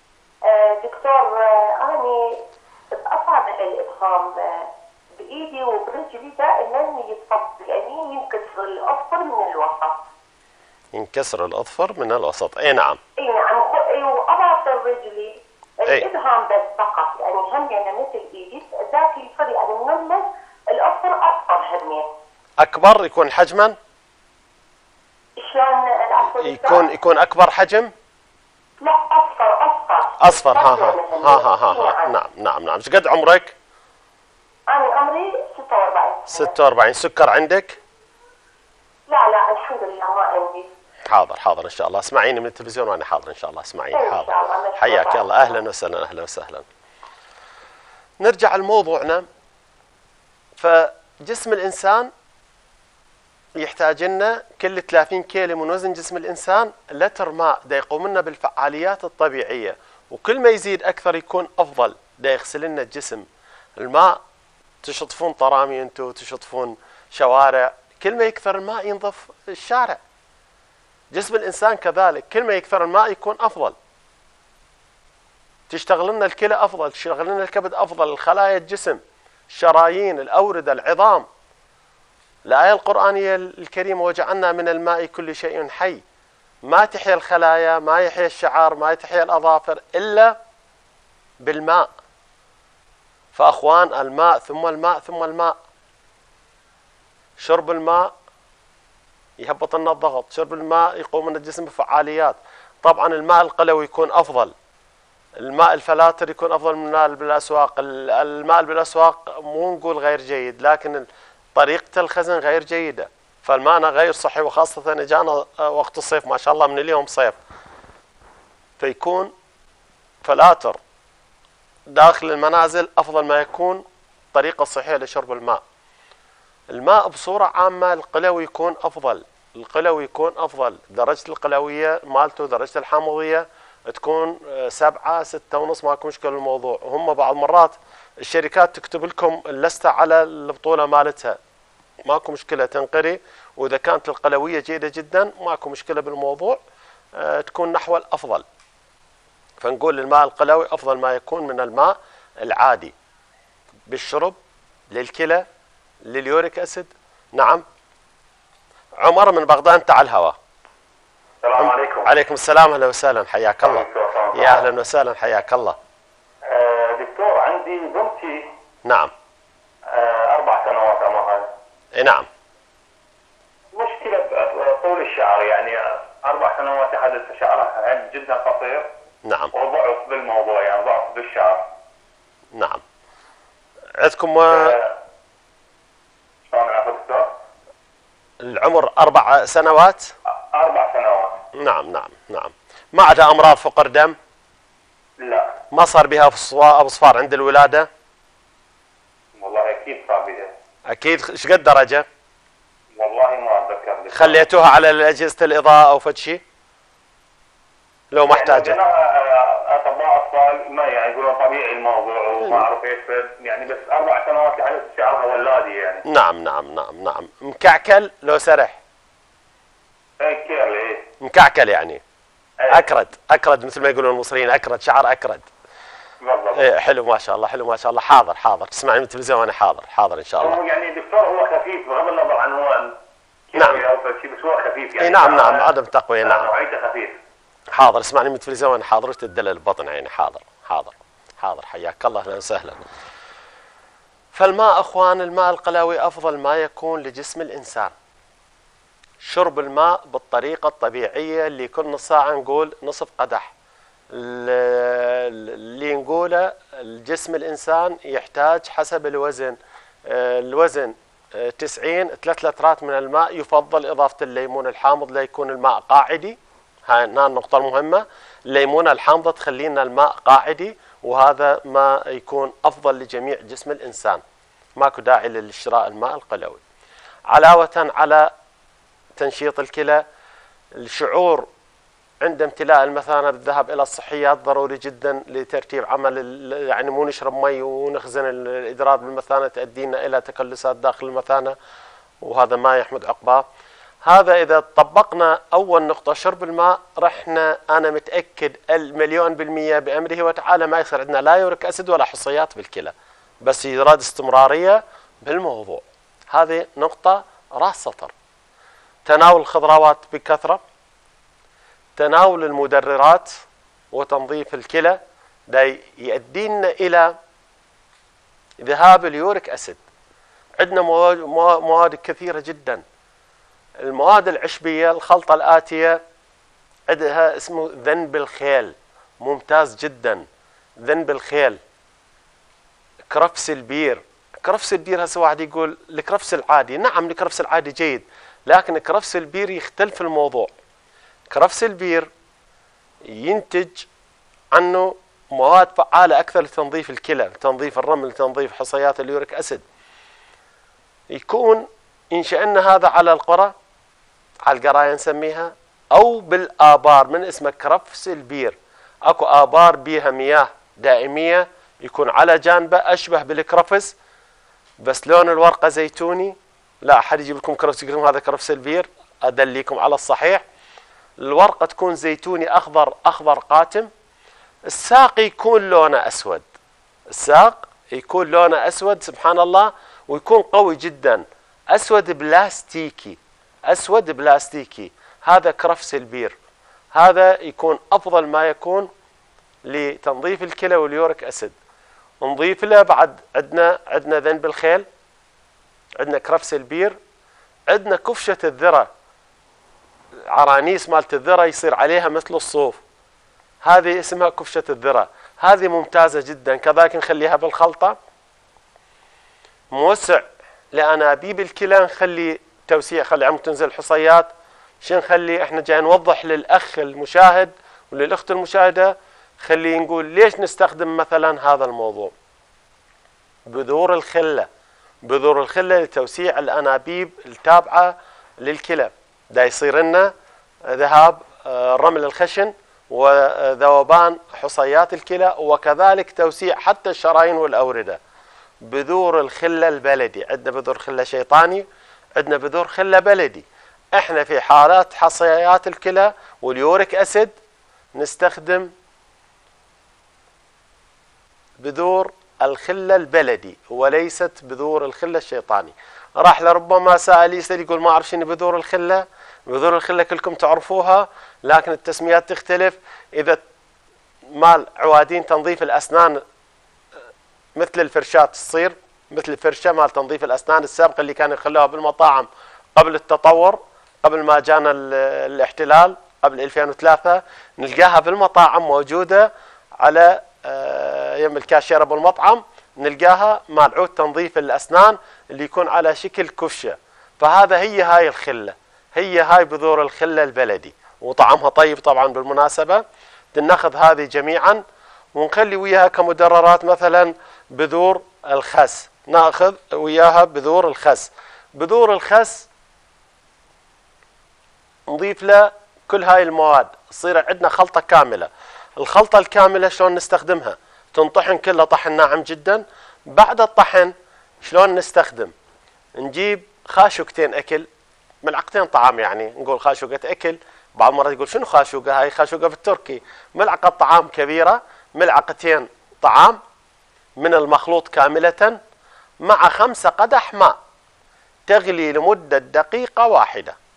آه، دكتور آه، أنا أصعب الإبهام آه، بإيدي وبرجلي دائما يتفضل يعني ينكسر الأظفر من الوسط ينكسر الأظفر من الوسط، أي نعم. اي نعم خ- أي وأباطل رجلي أي. الإبهام بس فقط. يعني هم يعني مثل إيدي ذاك الفرق يعني منمس الأظفر أصفر همين أكبر يكون حجما؟ شلون يكون؟ يكون أكبر حجم؟ لا أصفر أصفر. أصفر. ها ها أصفر ها ها ها, ها. نعم. نعم نعم نعم. إيش قد عمرك؟ أنا عمري 46 46 سكر عندك؟ لا لا الحمد لله ما عندي حاضر حاضر إن شاء الله. اسمعيني من التلفزيون وأنا حاضر إن شاء الله. اسمعيني. حاضر. حياك الله. أهلا وسهلا أهلا وسهلا. نرجع لموضوعنا. فجسم الإنسان يحتاج لنا كل 30 كيلو من وزن جسم الإنسان لتر ماء دا يقوم لنا بالفعاليات الطبيعية. وكل ما يزيد أكثر يكون أفضل. دا يغسل لنا الجسم. الماء تشطفون طرامي أنتم تشطفون شوارع. كل ما يكثر الماء ينظف الشارع. جسم الإنسان كذلك كل ما يكثر الماء يكون أفضل. تشتغل لنا الكلى أفضل تشتغل لنا الكبد أفضل الخلايا الجسم الشرايين الأوردة العظام. الآية القرآنية الكريمة وجعلنا من الماء كل شيء حي. ما تحيا الخلايا ما يحيا الشعر ما تحيا الأظافر إلا بالماء. فأخوان الماء ثم الماء ثم الماء. شرب الماء يهبط لنا الضغط شرب الماء يقوم لنا الجسم بفعاليات. طبعا الماء القلوي يكون أفضل. الماء الفلاتر يكون أفضل من الماء ال- الماء اللي بالأسواق مو نقول غير جيد لكن طريقة الخزن غير جيدة. فالماء غير صحي وخاصة اجانا آه، وقت الصيف ما شاء الله من اليوم صيف. فيكون فلاتر داخل المنازل أفضل ما يكون طريقة صحية لشرب الماء. الماء بصورة عامة القلوي يكون أفضل. القلوي يكون أفضل. درجة القلوية مالته درجة الحامضية تكون آه، سبعة ستة ونص ماكو مشكلة الموضوع. هم بعض مرات الشركات تكتب لكم اللستة على البطولة مالتها. ماكو مشكلة تنقري. وإذا كانت القلوية جيدة جدا ماكو مشكلة بالموضوع آه، تكون نحو الأفضل. فنقول الماء القلوي أفضل ما يكون من الماء العادي. بالشرب للكلى لليوريك أسيد. نعم. عمر من بغداد أنت على الهواء. السلام عليكم. عليكم السلام أهلا وسهلا حياك الله. يا أهلا وسهلا حياك الله. آه، دكتور عندي بنتي. نعم. آه، أربع سنوات عمرها إي نعم. مشكلة بطول الشعر يعني أربع سنوات حدث شعرها عند جدا قصير. نعم. وضعف بالموضوع يعني ضعف بالشعر نعم. عندكم آه، آه، شلون عرفت دكتور؟ العمر أربع سنوات؟ أربع سنوات. نعم نعم نعم. ما عندها أمراض فقر دم؟ لا. ما صار بها اصفار عند الولادة؟ والله أكيد صار بها. أكيد. إيش قد درجة؟ والله ما دكتور. خليتوها على أجهزة الإضاءة أو فد شيء؟ لو محتاجه وما أعرف إيش يعني بس أربع سنوات لحدث شعرها ولادي يعني. نعم نعم نعم نعم. مكعكل لو سرح. أي كير إيه. مكعكل يعني. أكرد أكرد مثل ما يقولون المصريين أكرد شعر أكرد. بالضبط. إيه حلو ما شاء الله حلو ما شاء الله. حاضر حاضر. تسمعني من التلفزيون وأنا حاضر حاضر إن شاء الله. هو يعني دكتور هو خفيف بغض النظر عن هو نعم. بس هو خفيف يعني. اي نعم نعم. عدم تقوية نعم. نوعيته خفيف. حاضر اسمعني من التلفزيون وأنا حاضر. وتدل البطن عيني حاضر حاضر. حاضر حياك الله أهلا وسهلا. فالماء أخوان الماء القلوي أفضل ما يكون لجسم الإنسان. شرب الماء بالطريقة الطبيعية اللي كل نص ساعة نقول نصف قدح. ال- اللي نقوله الجسم الإنسان يحتاج حسب الوزن. الوزن آه، 90 ثلاث لترات من الماء يفضل إضافة الليمون الحامض ليكون الماء قاعدي. هاي النقطة المهمة. الليمونة الحامضة تخلي لنا الماء قاعدي. وهذا ما يكون أفضل لجميع جسم الإنسان. ماكو داعي للشراء الماء القلوي. علاوة على تنشيط الكلى الشعور عند امتلاء المثانة بالذهاب إلى الصحيات ضروري جدا لترتيب عمل يعني مو نشرب مي ونخزن ال- الإدرار بالمثانة تؤدينا إلى تكلسات داخل المثانة وهذا ما يحمد عقباه. هذا إذا طبقنا أول نقطة شرب الماء رحنا أنا متأكد المليون بالمية بأمره وتعالى ما يصير عندنا لا يوريك أسيد ولا حصيات بالكلى بس يراد استمرارية بالموضوع. هذه نقطة راس سطر. تناول الخضروات بكثرة تناول المدررات وتنظيف الكلى ده يؤدينا إلى ذهاب اليوريك أسيد عندنا مواد, مواد كثيرة جدا. المواد العشبية الخلطة الآتية عندها اسمه ذنب الخيل. ممتاز جدا. ذنب الخيل. كرفس البير. كرفس البير هسه واحد يقول الكرفس العادي. نعم الكرفس العادي جيد لكن كرفس البير يختلف الموضوع. كرفس البير ينتج عنه مواد فعالة أكثر لتنظيف الكلى لتنظيف الرمل لتنظيف حصيات اليوريك أسيد. يكون إن شأن هذا على القرى على القراية نسميها أو بالآبار من اسمه كرفس البير. أكو آبار بيها مياه دائمية يكون على جانبه أشبه بالكرفس بس لون الورقة زيتوني. لا أحد يجيب لكم كرفس يقول هذا كرفس البير أدليكم على الصحيح. الورقة تكون زيتوني أخضر أخضر قاتم. الساق يكون لونه أسود. الساق يكون لونه أسود سبحان الله ويكون قوي جدا. أسود بلاستيكي. أسود بلاستيكي. هذا كرفس البير هذا يكون أفضل ما يكون لتنظيف الكلى واليوريك أسيد نضيف له بعد عندنا عندنا ذنب الخيل. عندنا كرفس البير عندنا كفشة الذرة. عرانيس مالت الذرة يصير عليها مثل الصوف. هذه اسمها كفشة الذرة. هذه ممتازة جدا. كذلك نخليها بالخلطة. موسع. لأنابيب الكلى نخلي توسيع خلي عم تنزل حصيات شو نخلي؟ إحنا جاي نوضح للأخ المشاهد وللأخت المشاهدة خلي نقول ليش نستخدم مثلا هذا الموضوع؟ بذور الخلة بذور الخلة لتوسيع الأنابيب التابعة للكلى. ده يصير لنا ذهاب آه، رمل الخشن وذوبان حصيات الكلى وكذلك توسيع حتى الشرايين والأوردة. بذور الخلة البلدي عندنا بذور خلة شيطاني عندنا بذور خلة بلدي. إحنا في حالات حصيات الكلى واليوريك أسيد نستخدم بذور الخلة البلدي وليست بذور الخلة الشيطاني. راح لربما سأل يسأل يقول ما أعرف شنو بذور الخلة. بذور الخلة كلكم تعرفوها لكن التسميات تختلف. إذا مال عوادين تنظيف الأسنان مثل الفرشات تصير مثل الفرشة مال تنظيف الأسنان السابقة اللي كانوا يخلوها بالمطاعم قبل التطور قبل ما جانا ال- الاحتلال قبل 2003 نلقاها بالمطاعم موجودة على آه، يم الكاشيرة بالمطعم نلقاها مال عود تنظيف الأسنان اللي يكون على شكل كفشة. فهذا هي هاي الخلة هي هاي بذور الخلة البلدي وطعمها طيب طبعا بالمناسبة. ناخذ هذه جميعا ونخلي وياها كمدررات مثلا بذور الخس. ناخذ وياها بذور الخس. بذور الخس نضيف له كل هاي المواد تصير عندنا خلطة كاملة. الخلطة الكاملة شلون نستخدمها؟ تنطحن كلها طحن ناعم جدا. بعد الطحن شلون نستخدم؟ نجيب خاشوقتين أكل ملعقتين طعام يعني نقول خاشوقة أكل. بعض المرات يقول شنو خاشوقة هاي خاشوقة بالتركي. ملعقة طعام كبيرة ملعقتين طعام من المخلوط كاملة. مع خمسة قدح ماء. تغلي لمدة دقيقة واحدة.